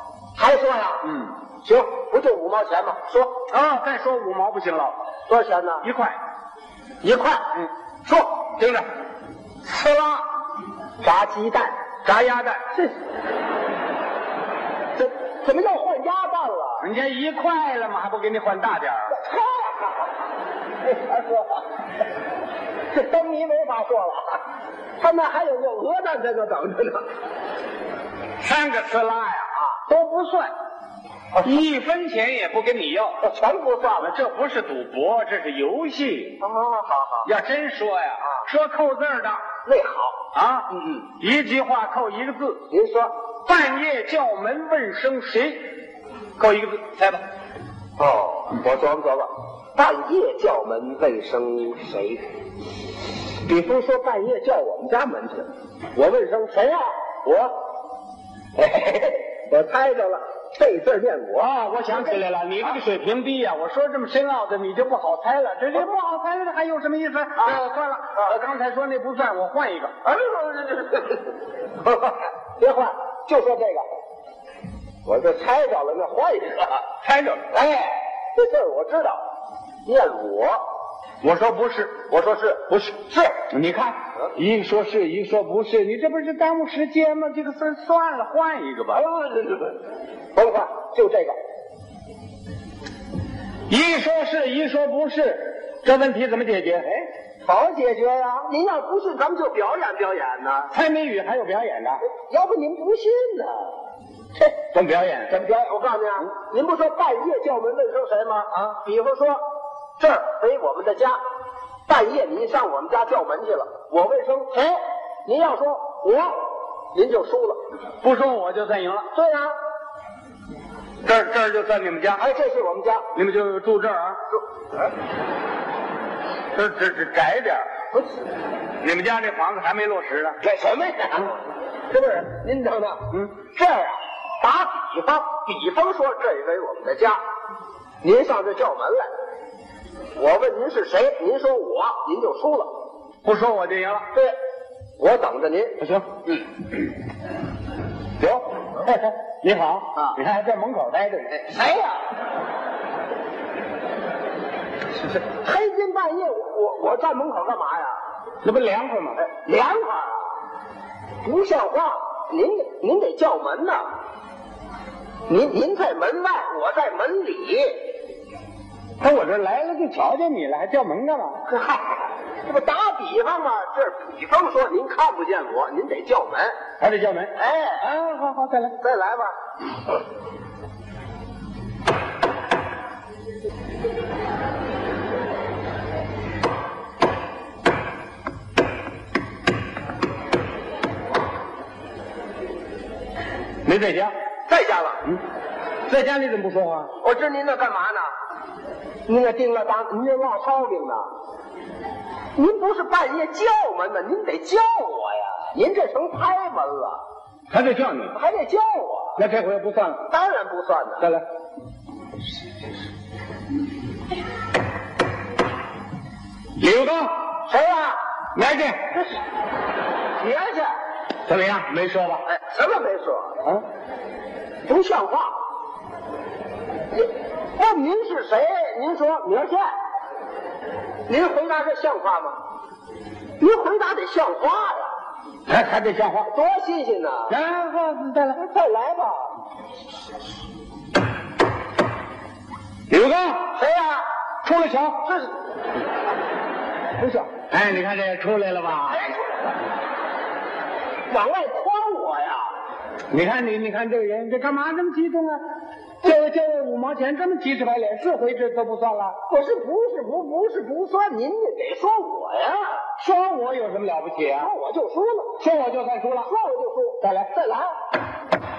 还说呀？嗯，行，不就五毛钱吗？说啊，再说五毛不行了，多少钱呢？一块。一块。嗯，说听着，呲啦，炸鸡蛋，炸鸭蛋，这怎怎么又换鸭蛋了？ 人家一块了嘛，还不给你换大点儿？太好了，没法说了，这灯谜没法说了。他那还有个鹅蛋在那等着呢。三个呲啦呀，啊，都不算，啊一分钱也不跟你要。我全不算了。这不是赌博，这是游戏。啊，好好，要真说呀，啊说扣字儿的那好，啊，嗯嗯，一句话扣一个字，您说半夜叫门问声谁，扣一个字，猜吧。哦，我琢磨琢磨，半夜叫门问声谁？比方说半夜叫我们家门去，我问声谁呀、我，我猜着了，这字儿念我。啊，我想起来了，你这个水平低呀、我说这么深奥的你就不好猜了，这这不好猜了，还有什么意思？啊呃，算了，呃，刚才说那不算，我换一个。哎呦，这这，别换，就说这个，我就猜着了，那换一个。猜着了，哎，这字儿我知道，念我，我说不是，我说是不是，是，你看，一个说是，一个说不是，你这不是耽误时间吗？这个事儿算了，换一个吧哎。呦，这这这，甭换，就这个。一说是，一说不是，这问题怎么解决？哎，好解决呀、您要不信，咱们就表演表演呢。猜谜语还有表演呢，要不您不信呢？这怎么表演？怎么表演？我告诉您啊，您不说半夜叫门问声谁吗？啊，比方说这儿为我们的家，半夜您上我们家叫门去了，我问声谁？您要说我，您就输了。不说我就算赢了。对呀、这儿这儿就算你们家，哎，这是我们家， 你们就住这儿啊。这儿这这窄点儿不是你们家这房子还没落实呢。这什么呀？ 这不是您等等，嗯，这儿啊，打比方，比方说这一为我们的家，您上这叫门来，我问您是谁，您说我，您就输了。不说我就赢了。对，我等着您。不行，行，你好啊你看还在门口待着呢。哎谁呀、黑天半夜，我我我站门口干嘛呀？这不凉快吗？凉快啊，不像话！您您得叫门呐，您您在门外，我在门里。他我这来了就瞧见你了，还叫门干嘛？嗨，这不打比方嘛，这比方说您看不见我，您得叫门。还得叫门。哎，啊，好好，再来。再来吧。没在家，嗯在家了，在家你怎么不说话？我知您那干嘛呢？您那叮了当，您这烙烧饼呢？您不是半夜叫门呢，您得叫我呀。您这成拍门了，还得叫你。还得叫我，那这回不算了，当然不算呢。再来。刘刚，谁呀、来去，别去！怎么样？没说吧？哎，什么没说？啊，不像话！您问您是谁？您说明儿见。您回答这像话吗？您回答得像话呀，还还得像话。多新鲜呐！然后再来。再来吧。刘刚，谁呀、出来瞧。这是不是。哎，你看这出来了吧？哎往外诓我呀？你看你，你看这个人，这干嘛这么激动啊？就就五毛钱这么急赤白脸，是回这都不算了。我是不是不不是不算？您也得说我呀，啊说我有什么了不起啊说？我就输了，说我就算输了说。我就输。再来再来，